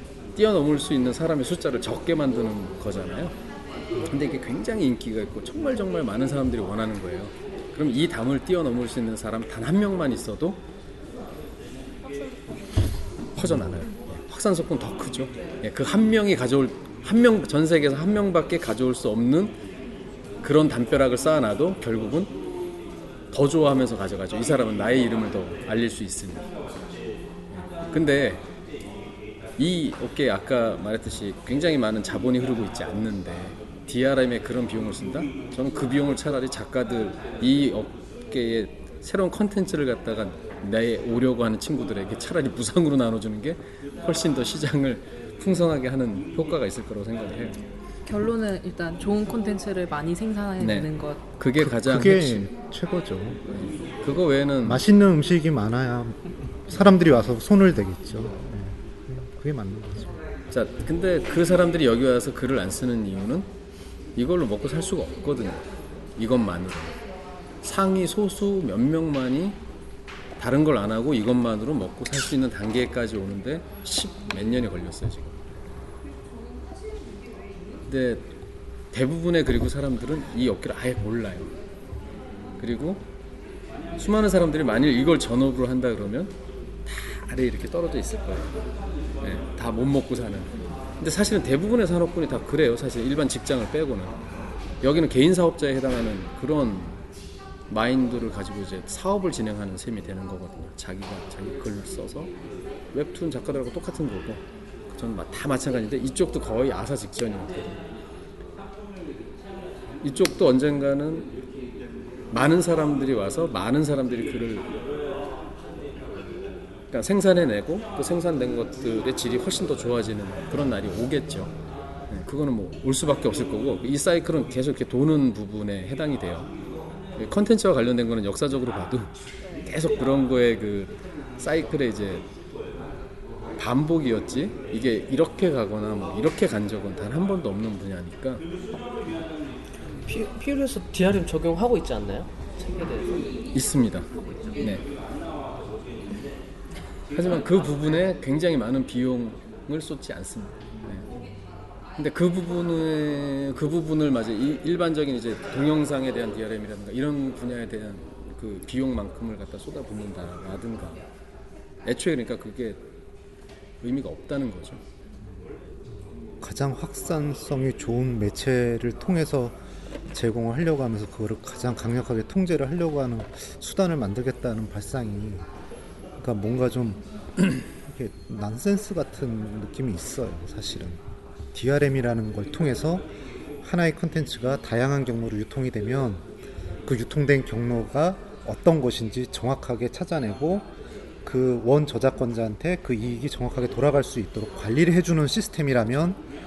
뛰어넘을 수 있는 사람의 숫자를 적게 만드는 거잖아요. 근데 이게 굉장히 인기가 있고 정말 정말 많은 사람들이 원하는 거예요. 그럼 이 담을 뛰어넘을 수 있는 사람 단 한 명만 있어도 퍼져나가요. 예, 확산 속도는 더 크죠. 그한 명이 가져올 한 명 전 세계에서 한 명밖에 가져올 수 없는 그런 담벼락을 쌓아놔도 결국은 더 좋아하면서 가져가죠. 이 사람은 나의 이름을 더 알릴 수 있으니. 근데 이 업계에 아까 말했듯이 굉장히 많은 자본이 흐르고 있지 않는데 DRM에 그런 비용을 쓴다? 저는 그 비용을 차라리 작가들 이 업계에 새로운 컨텐츠를 갖다가 내 오려고 하는 친구들에게 차라리 무상으로 나눠주는 게 훨씬 더 시장을 풍성하게 하는 효과가 있을 거라고 생각을 해요. 결론은 일단 좋은 콘텐츠를 많이 생산해내는 네. 것. 그게 가장 그게 핵심. 최고죠. 그거 외에는 맛있는 음식이 많아야 사람들이 와서 손을 대겠죠. 네. 그게 맞는 거죠. 자, 근데 그 사람들이 여기 와서 글을 안 쓰는 이유는 이걸로 먹고 살 수가 없거든요. 이것만으로. 상위 소수 몇 명만이 다른 걸 안 하고 이것만으로 먹고 살 수 있는 단계까지 오는데 10 몇 년이 걸렸어요, 지금. 근데 대부분의 그리고 사람들은 이 업계를 아예 몰라요. 그리고 수많은 사람들이 만일 이걸 전업으로 한다 그러면 다 아래에 이렇게 떨어져 있을 거예요. 네, 다못 먹고 사는. 근데 사실은 대부분의 산업군이 다 그래요. 사실 일반 직장을 빼고는. 여기는 개인 사업자에 해당하는 그런 마인드를 가지고 이제 사업을 진행하는 셈이 되는 거거든요. 자기가 자기 글을 써서 웹툰 작가들하고 똑같은 거고 저는 마- 다 마찬가지인데 이쪽도 거의 아사 직전이거든요. 이쪽도 언젠가는 많은 사람들이 와서 많은 사람들이 글을 그러니까 생산해내고 또 생산된 것들의 질이 훨씬 더 좋아지는 그런 날이 오겠죠. 네, 그거는 뭐 올 수밖에 없을 거고 이 사이클은 계속 이렇게 도는 부분에 해당이 돼요. 이 컨텐츠와 관련된 거는 역사적으로 봐도 계속 그런 거에 그 사이클에 이제 반복이었지 이게 이렇게 가거나 뭐 이렇게 간 적은 단 한 번도 없는 분야니까 피, 피울에서 DRM 적용하고 있지 않나요? 책에 대해서. 있습니다. 네. 하지만 그 부분에 굉장히 많은 비용을 쏟지 않습니다. 네. 근데 그 부분을 그 부분을 맞아 이- 일반적인 이제 동영상에 대한 DRM이라든가 이런 분야에 대한 그 비용만큼을 갖다 쏟아붓는다라든가 애초에 그러니까 그게 의미가 없다는 거죠. 가장 확산성이 좋은 매체를 통해서 제공을 하려고 하면서 그거를 가장 강력하게 통제를 하려고 하는 수단을 만들겠다는 발상이 그러니까 뭔가 좀 이렇게 난센스 같은 느낌이 있어요 사실은 DRM이라는 걸 통해서 하나의 컨텐츠가 다양한 경로로 유통이 되면 그 유통된 경로가 어떤 것인지 정확하게 찾아내고 그 원 저작권자한테 그 이익이 정확하게 돌아갈 수 있도록 관리를 해주는 시스템이라면